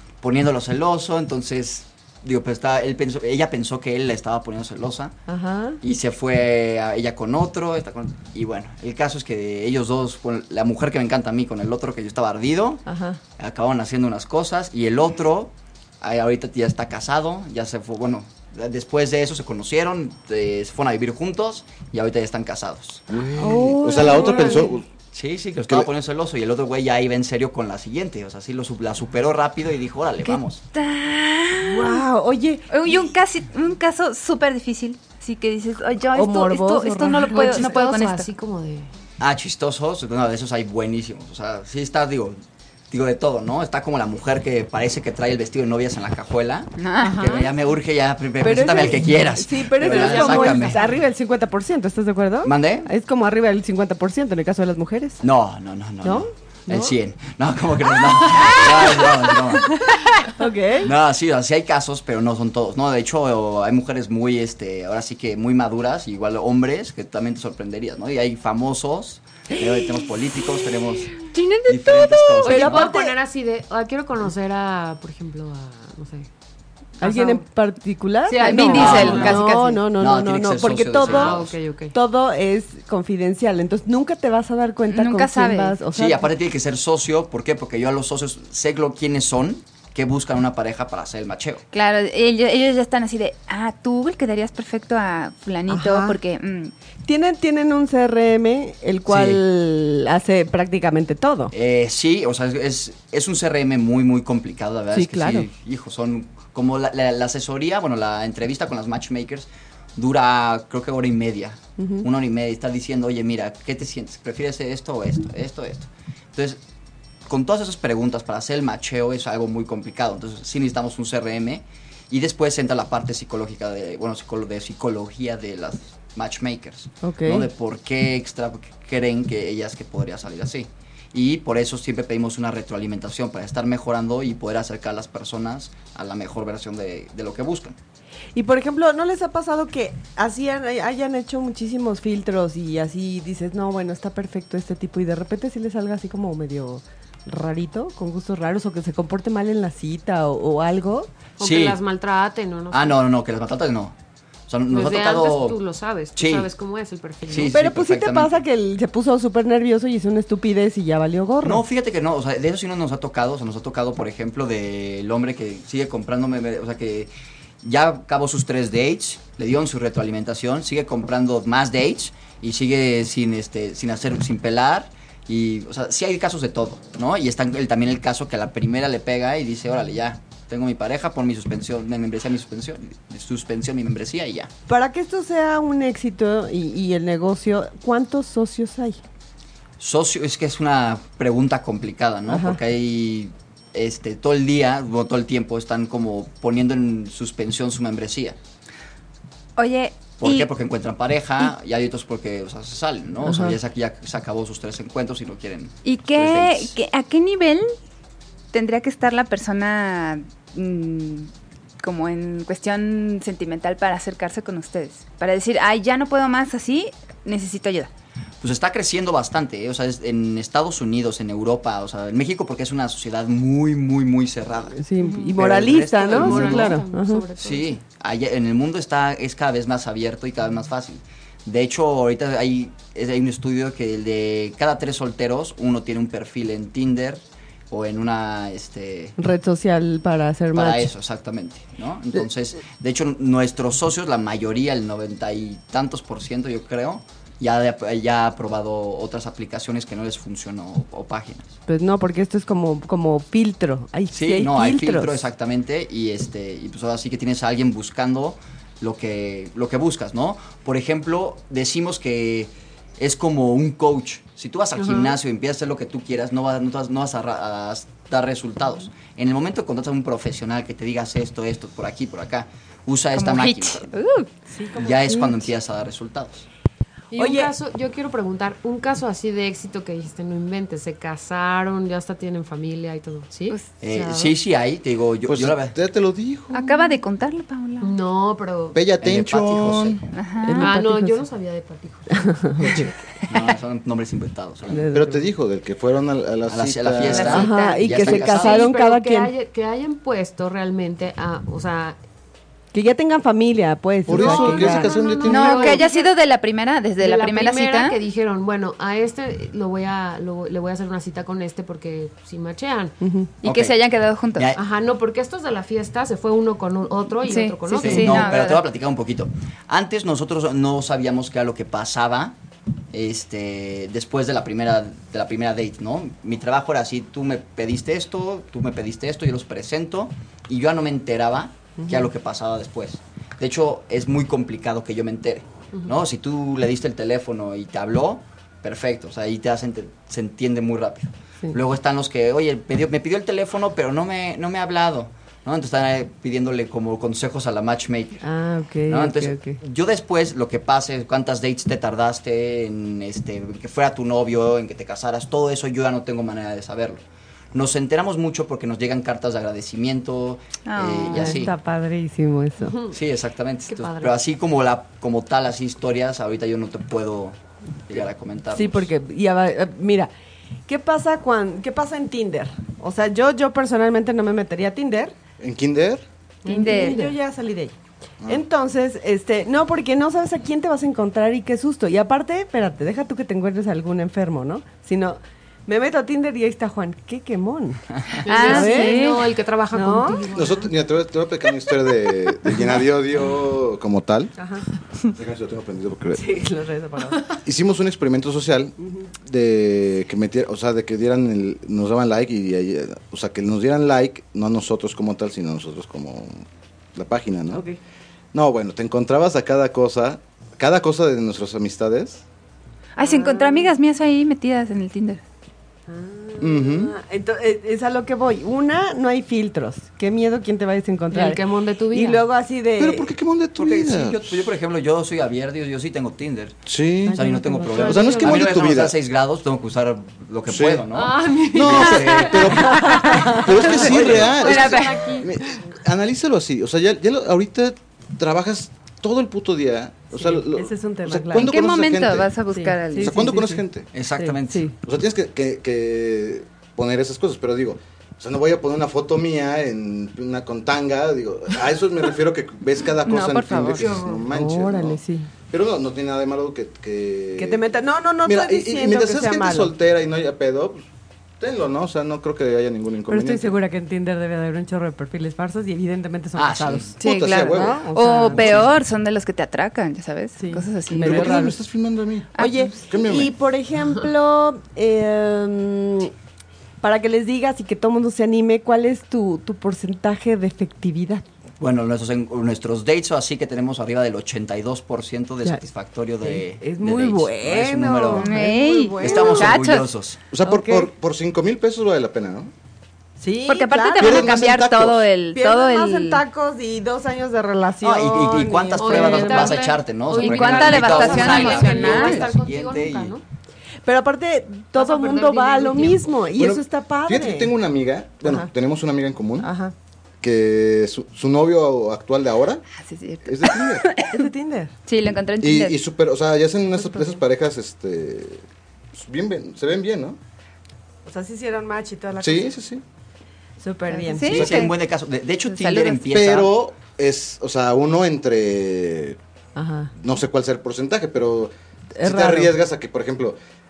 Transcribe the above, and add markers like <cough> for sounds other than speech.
poniéndolo celoso, entonces digo, pero estaba- él pensó, ella pensó que él la estaba poniendo celosa Ajá. y se fue a ella con otro, esta con- y bueno, el caso es que ellos dos, con la mujer que me encanta a mí con el otro que yo estaba ardido, Ajá. acabaron haciendo unas cosas y el otro ay, ahorita ya está casado, ya se fue, bueno, después de eso se conocieron, eh, se fueron a vivir juntos y ahorita ya están casados. O sea, la otra pensó, Sí, sí, que lo estaba poniendo celoso y el otro güey ya iba en serio con la siguiente, o sea, sí lo, su- la superó rápido y dijo, órale, vamos. Wow, oye. Y un, casi, un caso súper difícil. Así que dices, "Ay, Oh, yo O esto, morboso, esto, esto no lo raro, puedo, no puedo con Chistoso, esto. Así como de... Ah, chistosos, bueno, de esos hay buenísimos, o sea, sí está, digo, digo de todo, ¿no? Está como la mujer que parece que trae el vestido de novias en la cajuela, que ya me urge, ya, pre- preséntame ese al que es- quieras. Sí, pero eso Ya, es ya como sácame. el- arriba del 50%, ¿estás de acuerdo? ¿Mandé? Es como arriba del 50% en el caso de las <laughs> mujeres. No, no, no, no. ¿No? no. El 100. No, como que no. No, no, no. Ok. No, sí, así hay casos, pero no son todos. No, de hecho, hay mujeres muy, este, ahora sí que muy maduras, igual hombres, que también te sorprenderías, ¿no? Y hay famosos, eh, tenemos políticos, tenemos Tienen de diferentes todo. cosas. Oye, Pero puedo aparte- poner así de... ah, quiero conocer a, por ejemplo, a... No sé. ¿Alguien en particular? Sí, Vin Diesel, casi, casi. No, no, no, No, no, no, tiene que no, ser porque socio de todo, Senados. Ah, ok, ok. todo es confidencial, entonces nunca te vas a dar cuenta Nunca con quién sabes. vas, o sea, sí, aparte tiene que ser socio. ¿Por qué? Porque yo a los socios sé lo- quiénes son, que buscan una pareja para hacer el macheo. Claro, ellos, ellos ya están así de, ah, tú le quedarías perfecto a fulanito Ajá. porque... mm, tienen tienen un CRM el cual hace prácticamente todo. Eh, sí, o sea, es, es un CRM muy, muy complicado, la verdad. Sí, es que claro. sí, hijo, son como la, la- la asesoría, bueno, la entrevista con las matchmakers dura creo que hora y media, una hora y media, y estás diciendo, oye, mira, ¿qué te sientes? ¿Prefieres esto o esto? Esto, esto. Entonces, con todas esas preguntas para hacer el macheo es algo muy complicado, entonces sí necesitamos un CRM y después entra la parte psicológica de, bueno, psicolo- de psicología de las matchmakers. Ok. ¿no? De por qué extra creen que ellas que podría salir así. Y por eso siempre pedimos una retroalimentación para estar mejorando y poder acercar a las personas a la mejor versión de, de lo que buscan. Y por ejemplo, ¿no les ha pasado que hacían, hayan hecho muchísimos filtros y así dices, no, bueno, está perfecto este tipo y de repente sí le salga así como medio rarito, con gustos raros o que se comporte mal en la cita o, o algo? O Sí. que las maltraten o no. Ah, no, no, no, que las matatas no. O sea, nos Desde ha tocado... antes tú lo sabes, tú Sí. sabes cómo es el perfil. Sí, ¿no? Pero pues sí te perfectamente. pasa que él se puso súper nervioso y hizo una estupidez y ya valió gorro. No, fíjate que no, o sea, de eso sí no nos ha tocado, o sea, nos ha tocado, por ejemplo, del hombre que sigue comprándome, o sea, que ya acabó sus tres dates, le dieron su retroalimentación, sigue comprando más dates y sigue sin, este, sin hacer, sin pelar. Y, o sea, sí hay casos de todo, ¿no? Y está el- también el caso que a la primera le pega y dice, órale, ya, tengo mi pareja, pon mi suspensión, mi membresía, mi suspensión, mi suspensión, mi membresía y ya. Para que esto sea un éxito y, y el negocio, ¿cuántos socios hay? Socio, es que es una pregunta complicada, ¿no? Ajá. Porque hay este, todo el día, o todo el tiempo, están como poniendo en suspensión su membresía. Oye, ¿Por y- qué? Porque encuentran pareja y hay otros porque o sea, se salen, ¿no? O sea, Ajá. ya, se- ya se acabó sus tres encuentros y no quieren. ¿Y tres qué, dates. qué- a qué nivel tendría que estar la persona mm, como en cuestión sentimental para acercarse con ustedes? Para decir, ay, ya no puedo más así, necesito ayuda. Pues está creciendo bastante, ¿eh? o sea, es en Estados Unidos, en Europa, o sea, en México porque es una sociedad muy, muy, muy cerrada. Sí, y moralista, Mm. resto del ¿no? Sí, mundo- claro. Ajá. Sobre todo. Sí, allá en el mundo está, es cada vez más abierto y cada vez más fácil. De hecho, ahorita hay, es- hay un estudio que de cada tres solteros, uno tiene un perfil en Tinder o en una, este, Red social para hacer para match. eso, exactamente, ¿no? Entonces, de hecho, nuestros socios, la mayoría, el noventa y tantos por ciento, yo creo, ya, de- ya ha probado otras aplicaciones que no les funcionó o páginas. Pues no, porque esto es como, como filtro. Ay, Sí, sí hay no, hay filtro filtros. exactamente y este y pues ahora sí que tienes a alguien buscando lo que lo que buscas, ¿no? Por ejemplo, decimos que es como un coach. Si tú vas al gimnasio y empiezas a hacer lo que tú quieras, no vas, no vas, no vas a, ra- a dar resultados. En el momento que contratas a un profesional que te digas esto, esto, por aquí, por acá, usa esta Como hit. máquina. Uh, ya es cuando empiezas a dar resultados. Y Oye. un caso, yo quiero preguntar, un caso así de éxito que dijiste, no inventes, se casaron, ya hasta tienen familia y todo, ¿sí? Pues, Eh, Ya. sí, sí, ahí te digo, yo, Pues yo la verdad. ya te lo dijo. acaba de contarlo, Paola. No, pero... Bella el de Pati José. Attention. Ajá. El- Ah, no, Patijos. yo no sabía de patijos. No, son <laughs> nombres inventados. solamente. Pero te dijo, del que fueron a, la- a la, A la- cita. a la fiesta. Ajá, y Ya que están se casados. casaron pero cada que quien. haya- que hayan puesto realmente a, o sea... Que ya tengan familia, pues. Por o sea, eso, que que ya- se casaron, ya tienen- No, no, que haya dije- sido de la primera, desde de la, primera, cita. que dijeron, bueno, a este lo voy a, lo- le voy a hacer una cita con este porque si machean. Y Ok. que se hayan quedado juntos. Ya, Ajá, no, porque estos de la fiesta se fue uno con un- otro y Sí, otro con sí, otro. sí, sí. no, no, pero te verdad. voy a platicar un poquito. Antes nosotros no sabíamos qué era lo que pasaba este, después de la, primera, de la primera date, ¿no? Mi trabajo era así, tú me pediste esto, tú me pediste esto, yo los presento y yo ya no me enteraba qué era lo que pasaba después. De hecho, es muy complicado que yo me entere, ¿no? Si tú le diste el teléfono y te habló, perfecto, o sea, ahí te das ente- se entiende muy rápido. Luego están los que, oye, me dio- me pidió el teléfono, pero no me, no me ha hablado. ¿no? Entonces están eh, pidiéndole como consejos a la matchmaker. Ah, ok. ¿no? ok, Entonces, ok. yo después lo que pase, cuántas dates te tardaste en este, en que fuera tu novio, en que te casaras, todo eso yo ya no tengo manera de saberlo. Nos enteramos mucho porque nos llegan cartas de agradecimiento eh, y Ah, así. Está padrísimo eso. Sí, exactamente. Qué Entonces, padre. pero así como la como tal, así historias, ahorita yo no te puedo llegar a comentar. Sí, porque ya va- eh, mira, ¿qué pasa cuando qué pasa en Tinder? O sea, yo yo personalmente no me metería a Tinder. ¿En Kinder? Tinder. Yo ya salí de ahí. Entonces, este, no, porque no sabes a quién te vas a encontrar y qué susto. Y aparte, espérate, deja tú que te encuentres a algún enfermo, ¿no? Sino, me meto a Tinder y ahí está Juan. ¡Qué quemón! Ah, ¿Sabes? sí, no, el que trabaja ¿No? contigo. Nosotros, mira, te voy a, te voy a platicar una historia de, de llenar de odio como tal. Ajá. Déjame si lo tengo prendido porque Sí, los redes separados. hicimos un experimento social de que metier- o sea, de que dieran el- nos daban like y ahí, eh, o sea, que nos dieran like no a nosotros como tal, sino a nosotros como la página, ¿no? Ok. No, bueno, te encontrabas a cada cosa, cada cosa de nuestras amistades. Ay, se encontró amigas mías ahí metidas en el Tinder. Ujú. Ah, Entonces, es a lo que voy. Una, no hay filtros. Qué miedo quién te vayas a encontrar. El quemón de tu vida. Y luego así de... Pero ¿por qué quemón de tu Porque sí, vida? yo, Pues yo, por ejemplo, yo soy abierto, yo, yo sí tengo Tinder. Sí. O sea, yo no tengo problema. O sea, no es que A mí molde me tu dejan usar vida. 6 grados, tengo que usar lo que Sí. puedo, ¿no? Ah, mi- No, Sí. pero, pero es que sí es real. Fuera, Es que- fuera me- analízalo así. O sea, ya, ya lo- ahorita trabajas todo el puto día. O sea, Sí, lo- ese es un tema, o sea, claro. ¿En ¿cuándo qué conoces momento gente? vas a buscar a Sí, O alguien? sea, ¿cuándo sí, conoces sí. gente? Exactamente. Sí. O sea, tienes que, que- que poner esas cosas, pero digo, o sea, no voy a poner una foto mía en una contanga, digo, a eso me refiero que ves <laughs> cada No, cosa por en Tinder, favor. y dices, no manches. ¿no?". Órale, sí. Pero no, no tiene nada de malo que... Que, Que te metas... No, no, no Mira, estoy y- y, diciendo mientras que seas sea gente malo. soltera y no haya pedo, pues, tenlo, ¿no? O sea, no creo que haya ningún Pero inconveniente. estoy segura que en Tinder debe de haber un chorro de perfiles falsos y evidentemente son Ah, casados. Sí, Puta, claro. sea huevo. ¿no? O, sea, peor, son de los que te atracan, ya sabes. Sí. Cosas así. Pero Pero medio ¿por qué me raras. estás filmando a mí? Oye, Ah, pues, Cámbiame. Ah, pues, y por ejemplo, eh, para que les digas y que todo el mundo se anime, ¿cuál es tu, tu porcentaje de efectividad? Bueno, nuestros, en- nuestros dates o así que tenemos arriba del 82% de Ya. satisfactorio de. es de muy dates. bueno. Es un número. es muy Ey, bueno. Estamos Gachos. orgullosos. O sea, por, Ok. por, por 5 mil pesos vale la pena, ¿no? Sí, Porque aparte te van Pierden a más en cambiar tacos. todo el... Pierdes Todo más en el... tacos y dos años de relación. Ah, y- y- y cuántas o- pruebas Oye, vas a echarte, ¿no? O sea, Y porque cuánta te invitas a devastación salir, emocional. al Va a día estar siguiente y- Pero aparte, Vas a todo el perder mundo va a dinero lo y tiempo. mismo y Bueno, eso está padre. Fíjate que tengo una amiga, bueno, Ajá. tenemos una amiga en común, Ajá. que su, su novio actual de ahora Ah, sí, es cierto. es de Tinder. Es de Tinder. Sí, lo encontré en y, Tinder. y super, o sea, ya hacen unas esas parejas, este, bien, bien- se ven bien, ¿no? O sea, sí hicieron match y toda la Sí, sí, sí. cosa. Súper bien. Sí. O sea, es que hay un buen de caso. De, de Pues hecho, Tinder Saludos. empieza. Pero es, o sea, uno entre, Ajá. no sé cuál sea el porcentaje, pero Es si te raro. arriesgas a que, por ejemplo,